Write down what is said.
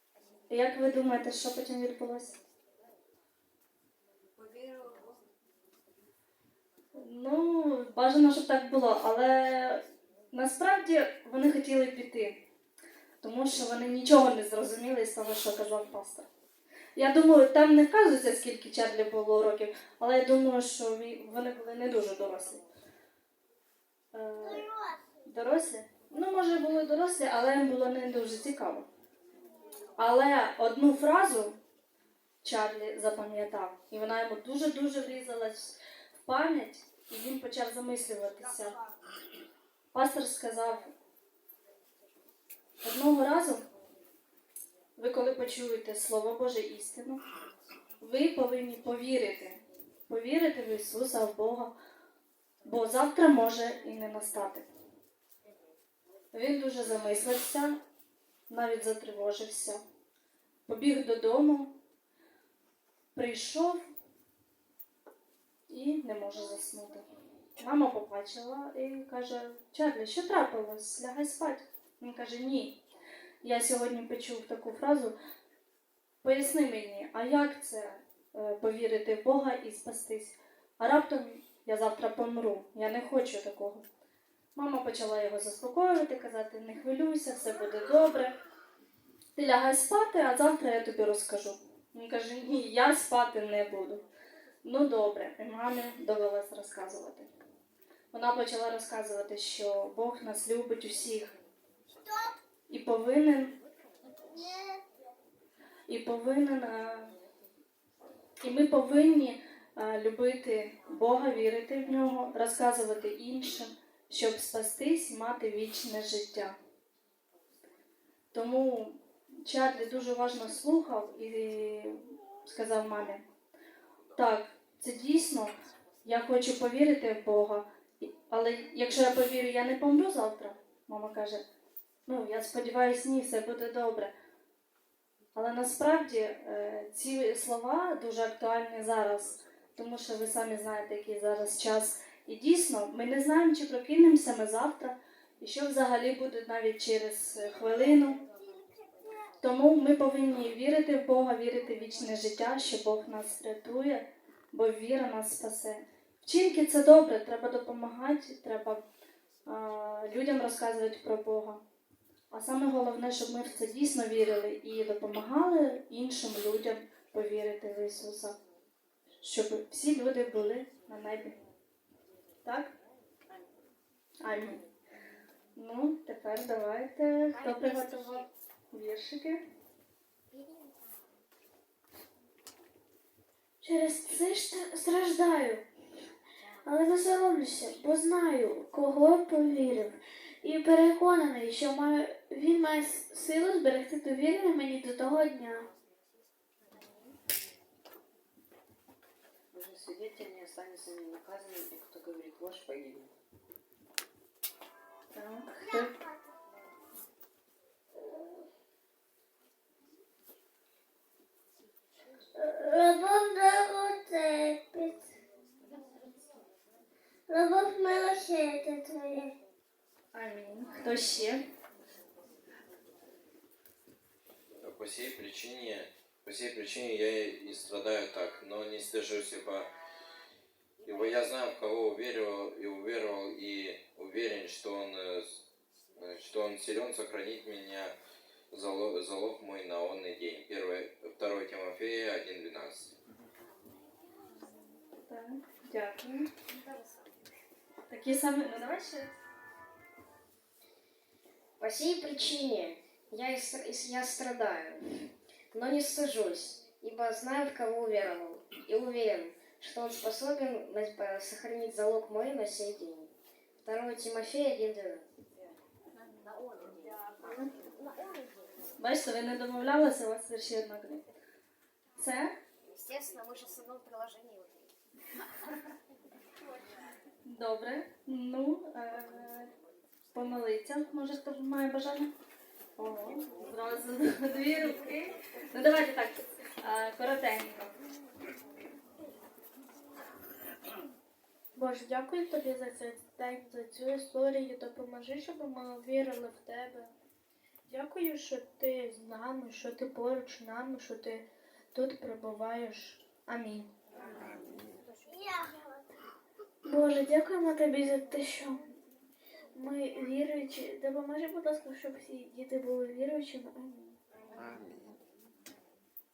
Як ви думаєте, що потім відбулося? Ну, бажано, щоб так було, але насправді вони хотіли піти, тому що вони нічого не зрозуміли з того, що казав пастор. Я думаю, там не вказується, скільки Чарлі було років, але я думаю, що вони були не дуже дорослі. Е, Дорослі? Ну, може, були дорослі, але їм було не дуже цікаво. Але одну фразу Чарлі запам'ятав, і вона йому дуже-дуже врізалась в пам'ять, і він почав замислюватися. Пастор сказав, одного разу, ви коли почуєте Слово Боже істину, ви повинні повірити. Повірити в Ісуса, в Бога, бо завтра може і не настати. Він дуже замислився, навіть затривожився, побіг додому, прийшов і не може заснути. Мама побачила і каже: Чарлі, що трапилось? Лягай спать. Він каже: Ні. Я сьогодні почув таку фразу. Поясни мені, а як це е, повірити в Бога і спастись? А раптом я завтра помру. Я не хочу такого. Мама почала його заспокоювати, казати, не хвилюйся, все буде добре. Ти лягай спати, а завтра я тобі розкажу. Він каже, ні, я спати не буду. Ну добре, і мамі довелось розказувати. Вона почала розказувати, що Бог нас любить усіх і повинен, і повинен, і ми повинні любити Бога, вірити в нього, розказувати іншим, щоб спастись мати вічне життя. Тому Чарлі дуже уважно слухав і сказав мамі, так, це дійсно, я хочу повірити в Бога, але якщо я повірю, я не помру завтра. Мама каже, ну я сподіваюся, ні, все буде добре. Але насправді е, ці слова дуже актуальні зараз, тому що ви самі знаєте, який зараз час. І дійсно, ми не знаємо, чи прокинемося ми завтра, і що взагалі буде навіть через е, хвилину. Тому ми повинні вірити в Бога, вірити в вічне життя, що Бог нас врятує, бо віра нас спасе. Вчинки це добре, треба допомагати, треба а, людям розказувати про Бога. А саме головне, щоб ми в це дійсно вірили і допомагали іншим людям повірити в Ісуса, щоб всі люди були на небі. Так? Амінь. Ну, тепер давайте. Хто приготував віршики? Через це ж страждаю, але не соромлюся, бо знаю, кого повірив, і переконаний, що має, він має силу зберегти довір'я мені до того дня. Свидетель не останется ненаказанным, и кто говорит ложь, погибнет. Так. Любов дорогу. Любов милосердя твоє. Амінь. Хто ще? По сей причине, по сей причине я и страдаю так, но не стыжусь, ибо, ибо я знаю, в кого уверовал и уверовал, и уверен, что он, э, э, что он силен сохранить меня залог, залог мой на онный день. 1, 2 Тимофея 1.12. Так. Дякую. Такі самі. Ну давай ще. По сей причине я, и я страдаю, но не сажусь, ибо знаю, в кого уверовал, и уверен, что он способен э, сохранить залог мой на сей день. 2 Тимофея 1.9 Бачите, ви не домовлялися, у вас верші однакові. Це? Естественно, ми ще в одному приложенні. Добре. Ну, е, помолиться. Може, хто має бажання? Ого, зразу дві руки. Ну давайте так, е, коротенько. Боже, дякую тобі за цей день, за цю історію. Допоможи, щоб ми вірили в тебе. Дякую, що ти з нами, що ти поруч з нами, що ти тут перебуваєш. Амінь. Боже, дякуємо тобі за те, що ми віруючі. Допоможи, будь ласка, щоб всі діти були віруючими. Амінь.